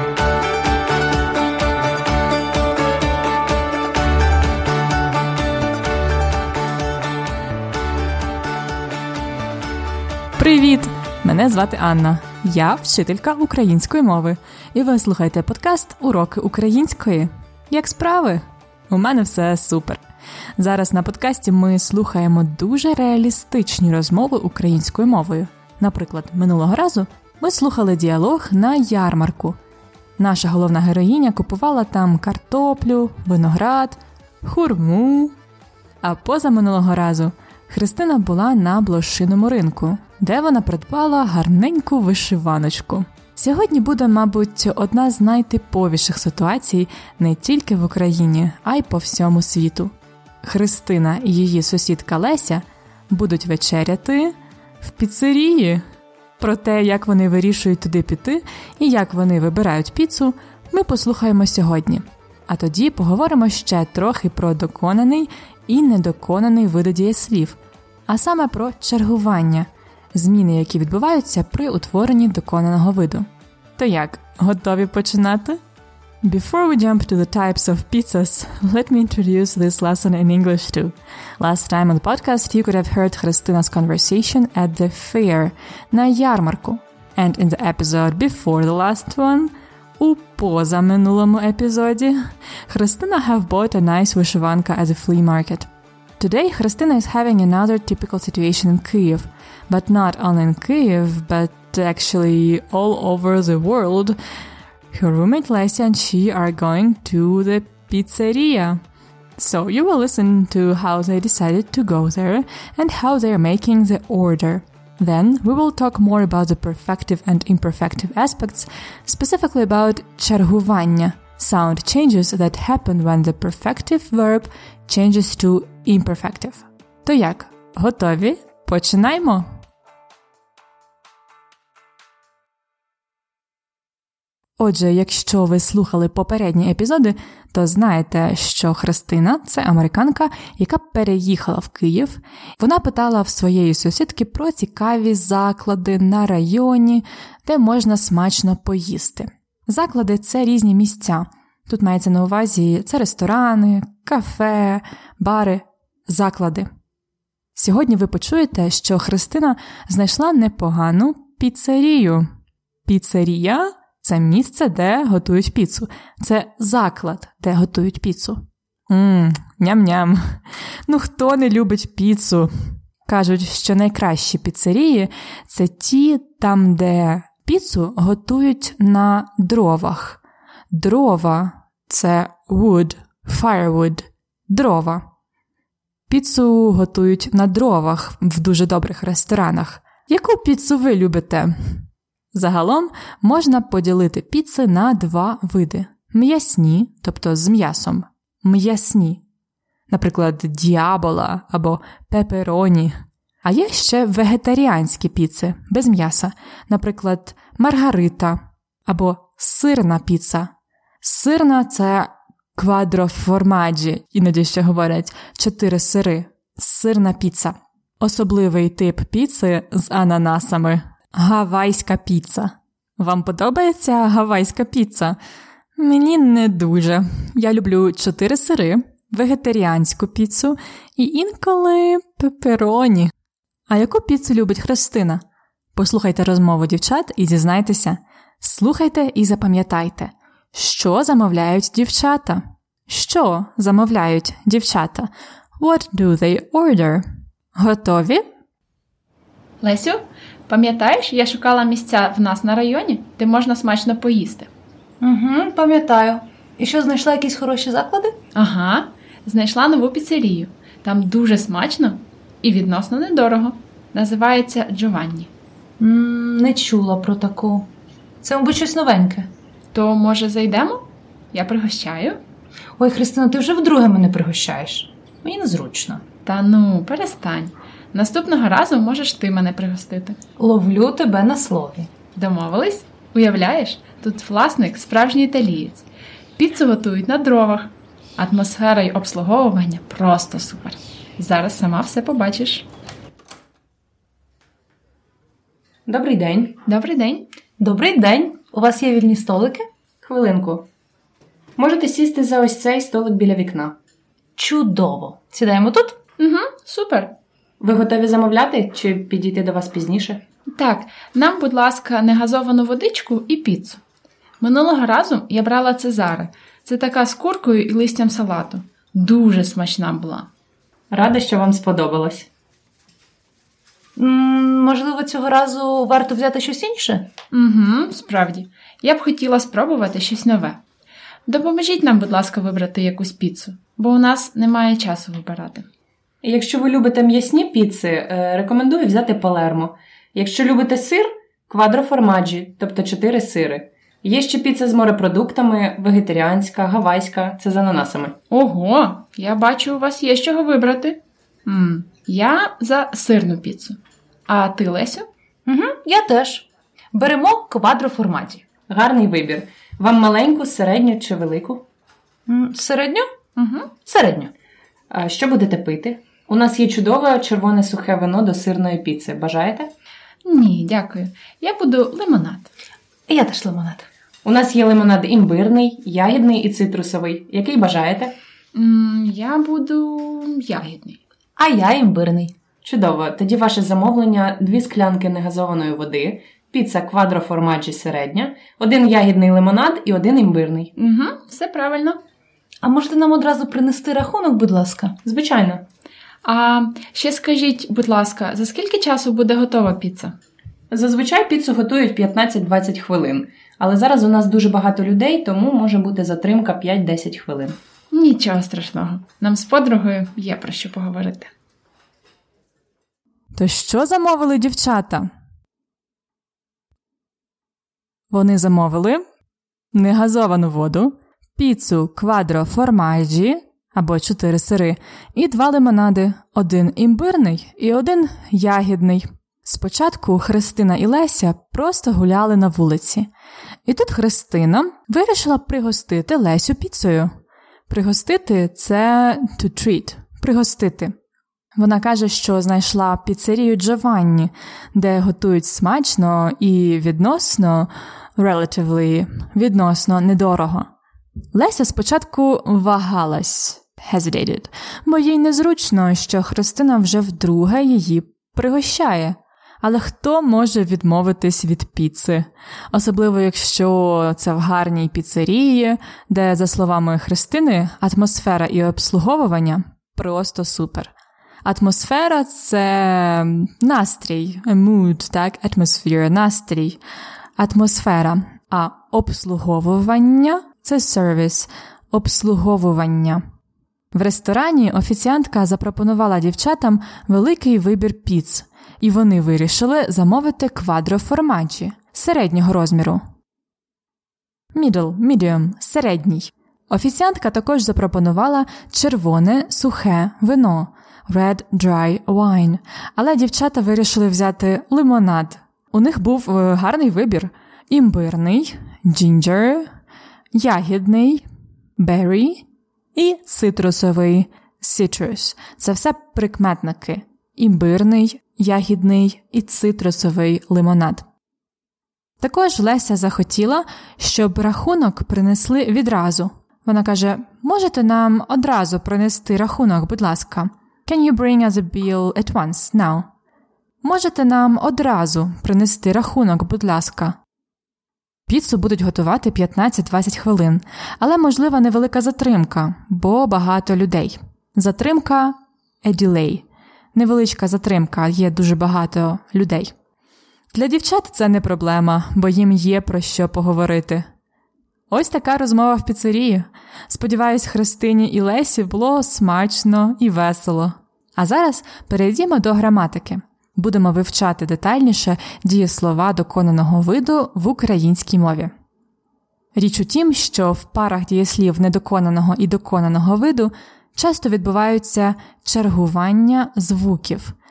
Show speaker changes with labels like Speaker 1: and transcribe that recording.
Speaker 1: Привіт! Мене звати Анна. Я вчителька української мови. І ви слухаєте подкаст Уроки української. Як справи? У мене все супер. Зараз на подкасті ми слухаємо дуже реалістичні розмови українською мовою. Наприклад, минулого разу ми слухали діалог на ярмарку. Наша головна героїня купувала там картоплю, виноград, хурму. А поза минулого разу Христина була на блошиному ринку, де вона придбала гарненьку вишиваночку. Сьогодні буде, мабуть, одна з найтиповіших ситуацій не тільки в Україні, а й по всьому світу. Христина і її сусідка Леся будуть вечеряти в піцерії. Про те, як вони вирішують туди піти і як вони вибирають піцу, ми послухаємо сьогодні. А тоді поговоримо ще трохи про доконаний і недоконаний види дієслів, а саме про чергування, зміни, які відбуваються при утворенні доконаного виду. То як, готові починати? Before we jump to the types of pizzas, let me introduce this lesson in English too. Last time on the podcast, you could have heard Christina's conversation at the fair, на ярмарку. And in the episode before the last one, у позаминулому епізоді, Христина have bought a nice вишиванка at the flea market. Today, Christina is having another typical situation in Kyiv, but not only in Kiev, but actually all over the world. Her roommate Lesya and she are going to the pizzeria. So you will listen to how they decided to go there and how they are making the order. Then we will talk more about the perfective and imperfective aspects, specifically about czergowanie, sound changes that happen when the perfective verb changes to imperfective. То як, готові? Починаємо! Отже, якщо ви слухали попередні епізоди, то знаєте, що Христина це американка, яка переїхала в Київ. Вона питала в своєї сусідки про цікаві заклади на районі, де можна смачно поїсти. Заклади це різні місця. Тут мається на увазі це ресторани, кафе, бари, заклади. Сьогодні ви почуєте, що Христина знайшла непогану піцерію. Піцерія це місце, де готують піцу, це заклад, де готують піцу. Мм, ням-ням. Ну хто не любить піцу? Кажуть, що найкращі піцерії це ті, там, де піцу готують на дровах. Дрова це wood, firewood, дрова. Піцу готують на дровах в дуже добрих ресторанах. Яку піцу ви любите? Загалом можна поділити піци на два види: м'ясні, тобто з м'ясом, м'ясні, наприклад, діабола або пепероні. А є ще вегетаріанські піци без м'яса, наприклад, маргарита або сирна піца. Сирна це квадроформаджі, іноді ще говорять чотири сири, сирна піца. Особливий тип піци з ананасами гавайська піца. Вам подобається гавайська піца? Мені не дуже. Я люблю чотири сири, вегетаріанську піцу і інколи пепероні. А яку піцу любить Христина? Послухайте розмову дівчат і дізнайтеся. Слухайте і запам'ятайте, що замовляють дівчата. Що замовляють дівчата? What do they order? Готові?
Speaker 2: Лесю, пам'ятаєш, я шукала місця в нас на районі, де можна смачно поїсти.
Speaker 3: Угу, пам'ятаю. І що знайшла якісь хороші заклади?
Speaker 2: Ага, знайшла нову піцерію. Там дуже смачно і відносно недорого. Називається Джованні.
Speaker 3: не чула про таку. Це, мабуть, щось новеньке.
Speaker 2: То, може, зайдемо? Я пригощаю.
Speaker 3: Ой, Христина, ти вже вдруге мене пригощаєш. Мені незручно.
Speaker 2: Та ну, перестань. Наступного разу можеш ти мене пригостити.
Speaker 3: Ловлю тебе на слові.
Speaker 2: Домовились? Уявляєш, тут власник справжній італієць. Піцу готують на дровах. Атмосфера й обслуговування просто супер. Зараз сама все побачиш.
Speaker 4: Добрий день.
Speaker 2: Добрий день.
Speaker 3: Добрий день. У вас є вільні столики?
Speaker 4: Хвилинку. Можете сісти за ось цей столик біля вікна.
Speaker 3: Чудово. Сідаємо тут?
Speaker 2: Угу, супер.
Speaker 4: Ви готові замовляти чи підійти до вас пізніше?
Speaker 2: Так, нам, будь ласка, негазовану водичку і піцу. Минулого разу я брала Цезаре. Це така з куркою і листям салату. Дуже смачна була.
Speaker 4: Рада, що вам сподобалось.
Speaker 3: м можливо, цього разу варто взяти щось інше?
Speaker 2: Угу, справді. Я б хотіла спробувати щось нове. Допоможіть нам, будь ласка, вибрати якусь піцу, бо у нас немає часу вибирати.
Speaker 4: Якщо ви любите м'ясні піци, е, рекомендую взяти палермо. Якщо любите сир, квадроформаджі, тобто 4 сири. Є ще піца з морепродуктами, вегетаріанська, гавайська, це з ананасами.
Speaker 2: Ого, я бачу, у вас є з чого вибрати. м я за сирну піцу. А ти, Лесю?
Speaker 3: Угу, я теж. Беремо квадроформаті.
Speaker 4: Гарний вибір. Вам маленьку, середню чи велику?
Speaker 3: М, Середньо?
Speaker 2: Угу.
Speaker 3: Середньо.
Speaker 4: А що будете пити? У нас є чудове червоне сухе вино до сирної піци. Бажаєте?
Speaker 2: Ні, дякую. Я буду лимонад.
Speaker 3: Я теж лимонад.
Speaker 4: У нас є лимонад імбирний, ягідний і цитрусовий. Який бажаєте?
Speaker 2: м я буду ягідний.
Speaker 3: А я імбирний.
Speaker 4: Чудово. Тоді ваше замовлення: дві склянки негазованої води, піца квадроформаджі середня, один ягідний лимонад і один імбирний.
Speaker 2: Угу, все правильно.
Speaker 3: А можете нам одразу принести рахунок, будь ласка?
Speaker 4: Звичайно.
Speaker 2: А ще скажіть, будь ласка, за скільки часу буде готова піца?
Speaker 4: Зазвичай піцу готують 15-20 хвилин, але зараз у нас дуже багато людей, тому може бути затримка 5-10 хвилин.
Speaker 2: Нічого страшного. Нам з подругою є про що поговорити.
Speaker 1: То що замовили дівчата? Вони замовили негазовану воду, піцу квадро формаджі або чотири сири, і два лимонади: один імбирний і один ягідний. Спочатку Христина і Леся просто гуляли на вулиці, і тут Христина вирішила пригостити Лесю піцею. Пригостити це to treat – пригостити. Вона каже, що знайшла піцерію Джованні, де готують смачно і відносно relatively, відносно недорого. Леся спочатку вагалась, hesitated, бо їй незручно, що Христина вже вдруге її пригощає. Але хто може відмовитись від піци? Особливо, якщо це в гарній піцерії, де, за словами Христини, атмосфера і обслуговування просто супер. Атмосфера це настрій, mood, так, atmosphere, настрій, атмосфера. А обслуговування це сервіс, обслуговування. В ресторані офіціантка запропонувала дівчатам великий вибір піц, і вони вирішили замовити квадроформаджі середнього розміру. Middle, medium, середній. Офіціантка також запропонувала червоне сухе вино Red Dry Wine, але дівчата вирішили взяти лимонад. У них був е, гарний вибір: імбирний, ginger, ягідний, berry і цитрусовий citrus. Це все прикметники: імбирний, ягідний і цитрусовий лимонад. Також Леся захотіла, щоб рахунок принесли відразу. Вона каже: можете нам одразу принести рахунок, будь ласка. Can you bring us a bill at once now? Можете нам одразу принести рахунок, будь ласка. Піцу будуть готувати 15-20 хвилин, але можлива невелика затримка, бо багато людей. Затримка a delay. Невеличка затримка, є дуже багато людей. Для дівчат це не проблема, бо їм є про що поговорити. Ось така розмова в піцерії. Сподіваюсь, Христині і Лесі було смачно і весело. А зараз перейдімо до граматики. Будемо вивчати детальніше дієслова доконаного виду в українській мові. Річ у тім, що в парах дієслів недоконаного і доконаного виду часто відбуваються чергування звуків